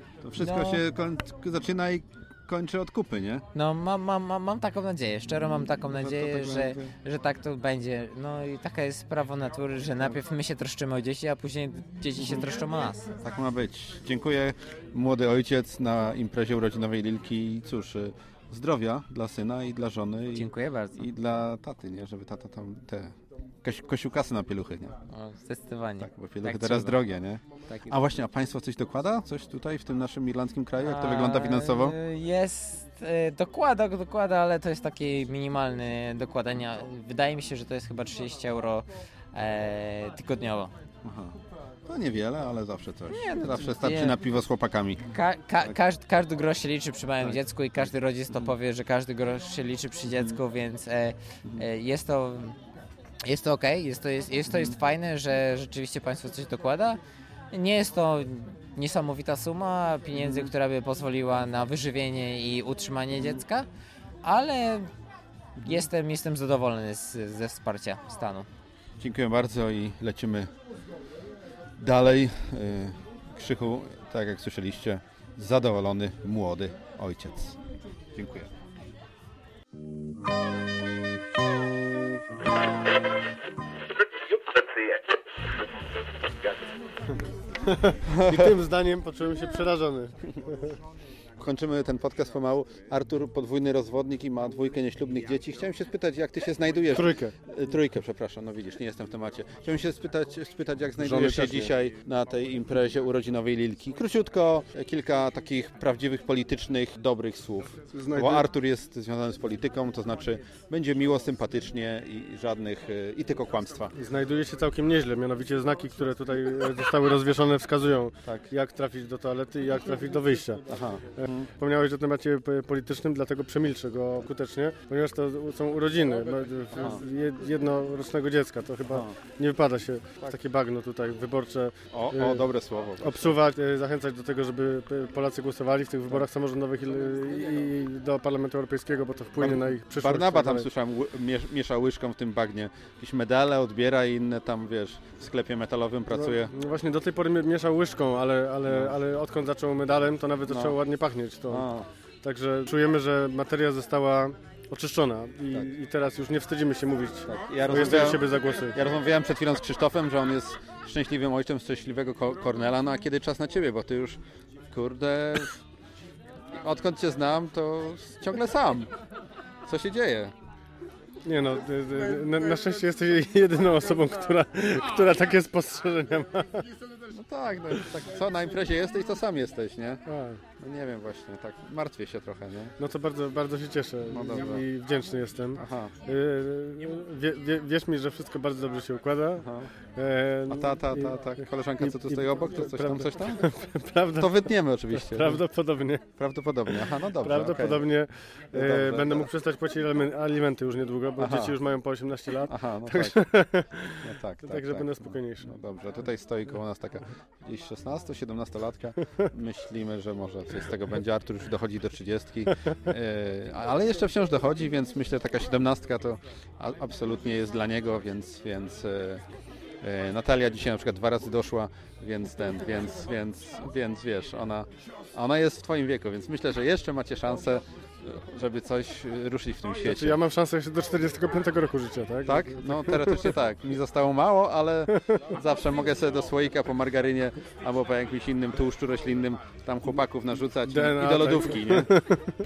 To wszystko No. się zaczyna i kończy od kupy, nie? No mam, mam, mam, mam taką nadzieję, szczerze mam taką to nadzieję, tak że, że tak to będzie. No i taka jest prawo natury, że najpierw my się troszczymy o dzieci, a później dzieci się troszczą o nas. Tak ma być. Dziękuję. Młody ojciec na imprezie urodzinowej Lilki. I cóż, y, zdrowia dla syna i dla żony. I, Dziękuję bardzo. I dla taty, nie? Żeby tata tam te koś, kosiukasy na pieluchy, nie? O, zdecydowanie. Tak, bo pieluchy Tak teraz trzeba. drogie, nie? Tak. A właśnie, a państwo coś dokłada? Coś tutaj w tym naszym irlandzkim kraju? Jak to wygląda finansowo? Jest, e, dokłada, dokłada, ale to jest takie minimalne dokładania. Wydaje mi się, że to jest chyba 30 euro e, tygodniowo. Aha. To niewiele, ale zawsze coś. Nie, no zawsze starczy nie. na piwo z chłopakami. Ka- ka- każdy, każdy grosz się liczy przy małym Tak. dziecku i każdy rodzic to powie, że każdy grosz się liczy przy dziecku, więc e, e, jest to jest to ok, jest to, jest, jest to jest fajne, że rzeczywiście państwo coś dokłada. Nie jest to niesamowita suma pieniędzy, która by pozwoliła na wyżywienie i utrzymanie dziecka, ale jestem, jestem zadowolony z, ze wsparcia stanu. Dziękuję bardzo i lecimy dalej. Y, Krzychu, tak jak słyszeliście, zadowolony młody ojciec. Dziękuję. I tym zdaniem poczułem się przerażony. Kończymy ten podcast pomału. Artur, podwójny rozwodnik i ma dwójkę nieślubnych dzieci. Chciałem się spytać, jak ty się znajdujesz... Trójkę. Y, Trójkę, przepraszam, no widzisz, nie jestem w temacie. Chciałem się spytać, spytać jak znajdujesz się dzisiaj na tej imprezie urodzinowej Lilki. Króciutko, e, kilka takich prawdziwych, politycznych, dobrych słów. Bo Artur jest związany z polityką, to znaczy będzie miło, sympatycznie i żadnych, y, i tylko kłamstwa. Znajduje się całkiem nieźle, mianowicie znaki, które tutaj e, zostały rozwieszone wskazują, Tak. jak trafić do toalety i jak trafić do wyjścia. Aha. E, Wspomniałeś o temacie politycznym, dlatego przemilczę go skutecznie, ponieważ to są urodziny je- jednorocznego dziecka. To chyba Aha. nie wypada się w takie bagno tutaj wyborcze O, e, o dobre słowo. obsuwać, e, zachęcać do tego, żeby Polacy głosowali w tych wyborach samorządowych i, i do Parlamentu Europejskiego, bo to wpłynie na ich przyszłość. Barnaba tak tam słyszałem, ły- miesz, miesza łyżką w tym bagnie. Jakieś medale odbiera i inne tam, wiesz, w sklepie metalowym pracuje. No, no właśnie do tej pory mi- mieszał łyżką, ale, ale, No. ale odkąd zaczął medalem, to nawet No. zaczęło ładnie pachnieć. To. A. Także czujemy, że materia została oczyszczona i, i teraz już nie wstydzimy się mówić, Tak. ja Ja bo jest rozmawiałem- za siebie zagłosuj. Ja rozmawiałem przed chwilą z Krzysztofem, że on jest szczęśliwym ojcem szczęśliwego ko- Kornela, no a kiedy czas na ciebie, bo ty już, kurde, odkąd cię znam, to ciągle sam. Co się dzieje? Nie no, y, y, na, na szczęście jesteś jedyną osobą, która, która takie spostrzeżenia ma. No tak, no, tak, co na imprezie jesteś, to sam jesteś, nie? Tak. No nie wiem właśnie, tak martwię się trochę, nie? No to bardzo, bardzo się cieszę No dobra. i, wdzięczny jestem. Aha. Y, Wie, wie, wierz mi, że wszystko bardzo dobrze się układa. Aha. E, A ta, ta, ta, ta koleżanka, co tu i- stoi obok, to coś tam, coś tam? Prawda, To wytniemy oczywiście. Prawdopodobnie. Prawdopodobnie, aha, no dobrze, Prawdopodobnie e, No dobrze, będę dobra. mógł przestać płacić alimen- alimenty już niedługo, bo Aha. dzieci już mają po 18 lat. Aha, no Także- tak. Tak, tak, Także tak. będę spokojniejszy. No dobrze, tutaj stoi koło nas taka gdzieś 16-17 latka. Myślimy, że może coś z tego będzie. Artur już dochodzi do 30, e, ale jeszcze wciąż dochodzi, więc myślę, taka 17 to absolutnie jest dla niego, więc, więc e, e, Natalia dzisiaj na przykład dwa razy doszła, więc ten, więc, więc, więc wiesz, ona, ona jest w twoim wieku, więc myślę, że jeszcze macie szansę, żeby coś e, ruszyć w tym świecie. Znaczy ja mam szansę jeszcze do 45 roku życia, tak? Tak? No teoretycznie tak. Mi zostało mało, ale zawsze mogę sobie do słoika po margarynie albo po jakimś innym tłuszczu roślinnym tam chłopaków narzucać i, DNA, i do tak. lodówki, nie?